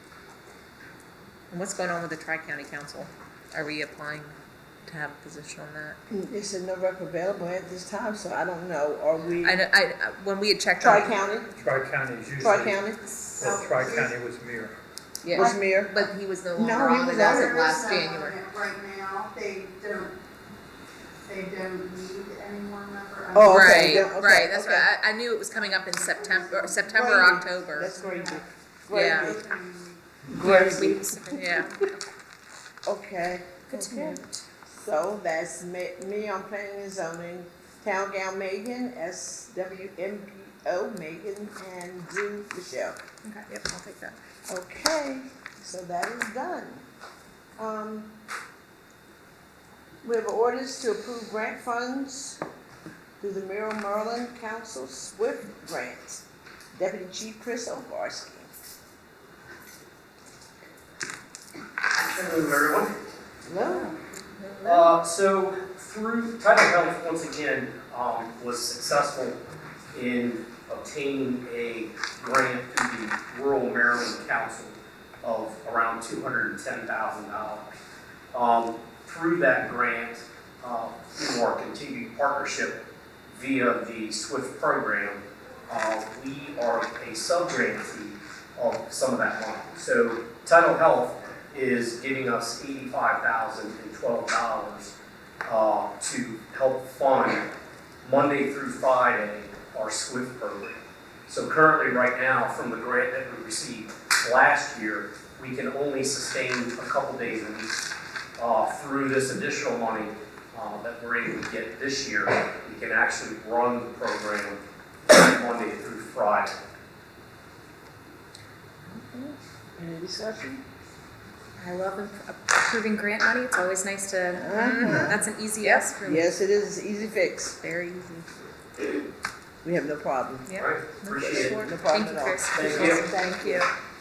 And what's going on with the Tri County Council? Are we applying to have a position on that? Mm, They said no rep available at this time, so I don't know, are we, I know, I, I- when we had checked on. Tri-County, Tri-County is usually. Tri-County, Well, Tri-County was Muir. was mayor? But he was no No, longer he on, was it out. uh, wasn't There is last someone January. that Right now, they don't, they don't need any more member. Oh, okay, Right, yeah, okay, right, that's okay. right, I, I knew it was coming up in September, or September, or Gravy. October, That's crazy. Yeah. Gravy. We- Gravy. yeah. Okay. Good to Okay. know. So that's me, me on planning and zoning, town gal Megan, SWMPO Megan, and Drew Michelle. Okay, yep, I'll take that. Okay, so that is done. Um, we have orders to approve grant funds through the Merrill Merlin Council Swift Grant. Deputy Chief Chris Obarski. Hello, everyone. Hello? Uh, so through Title Health, once again, um, was successful in obtaining a grant through the Rural Maryland Council of around two hundred and ten thousand dollars. Um, through that grant, uh, through our continued partnership via the SWIFT program, uh, we are a subgrantee of some of that money. So Title Health is giving us eighty-five thousand and twelve dollars uh, to help fund Monday through Friday our SWIFT program. So currently, right now, from the grant that we received last year, we can only sustain a couple days a week. Uh, Through this additional money uh, that we're able to get this year, we can actually run the program Monday through Friday. Any discussion? I love approving grant money. It's always nice to, Uh-huh. that's an easy yes for me. Yes, it is, It's easy fix. Very easy. We have no problem. Yep. All right, appreciate it. No Thank problem you, at all. Chris. Thank you. Thank you.